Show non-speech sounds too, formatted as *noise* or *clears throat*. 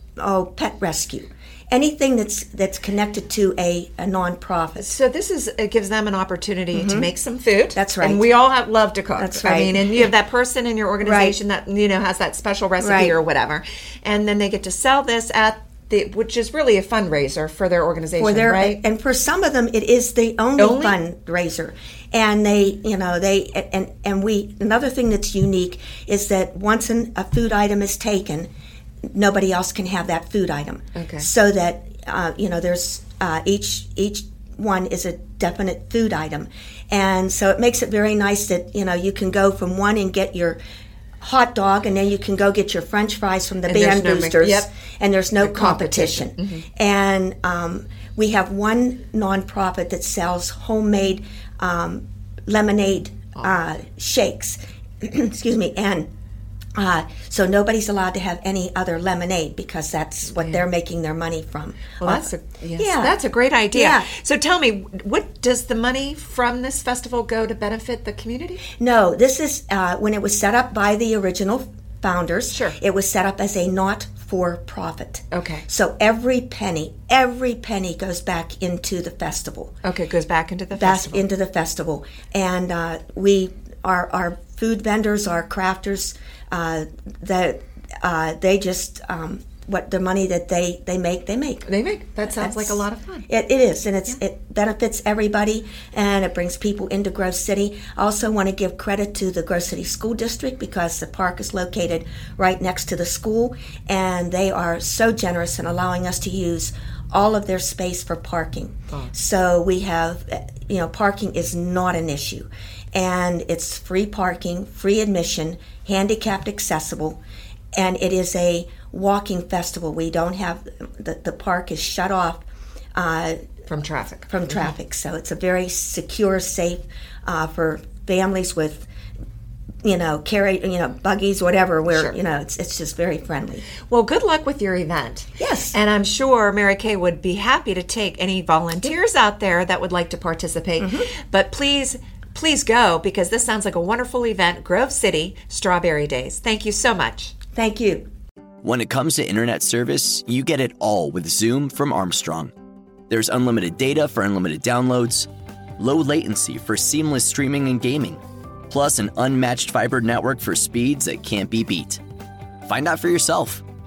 oh pet rescue. Anything that's that's connected to a, a nonprofit. So this is it gives them an opportunity to make some food. Mm-hmm. That's right. And we all have, love to cook. That's I right. mean, and you have that person in your organization that you know has that special recipe Right. or whatever, and then they get to sell this at the which is really a fundraiser for their organization, for their e-, right? and for some of them it is the only, Only? fundraiser and they you know they and and we another thing that's unique is that once an, a food item is taken nobody else can have that food item Okay. so that uh, you know there's uh, each each one is a definite food item and so it makes it very nice that you know you can go from one and get your hot dog and then you can go get your french fries from the there's band no mix- boosters yep. and there's no competition. Mm-hmm. competition. And um, we have one nonprofit that sells homemade um, lemonade Oh. uh, shakes. *clears throat* Excuse me. And uh, so nobody's allowed to have any other lemonade because that's what they're making their money from. Well, that's a yes, that's a great idea. Yeah. So tell me, what does the money from this festival go to benefit the community? No, this is uh, when it was set up by the original founders. Sure. It was set up as a not for profit. Okay. So every penny, every penny goes back into the festival. Okay, it goes back into the back festival. into the festival. And uh, we, our, our food vendors, our crafters, uh, that uh, they just um, what the money that they they make, they make. they make that sounds like a lot of fun. It, it is, and it's it benefits everybody, and it brings people into Grove City. I also want to give credit to the Grove City School District because the park is located right next to the school, and they are so generous in allowing us to use all of their space for parking. So we have, uh, you know, parking is not an issue, and it's free parking, free admission, handicapped accessible and it is a walking festival. We don't have the, the park is shut off uh, From traffic. from traffic, so it's a very secure, safe uh, for families with you know carry you know buggies whatever. Where Sure. you know it's it's just very friendly. Well, good luck with your event. Yes. And I'm sure Mary Kay would be happy to take any volunteers out there that would like to participate. But please, please go because this sounds like a wonderful event Grove City Strawberry Days. Thank you so much. Thank you. When it comes to internet service, you get it all with Zoom from Armstrong. There's unlimited data for unlimited downloads, low latency for seamless streaming and gaming, plus an unmatched fiber network for speeds that can't be beat. Find out for yourself.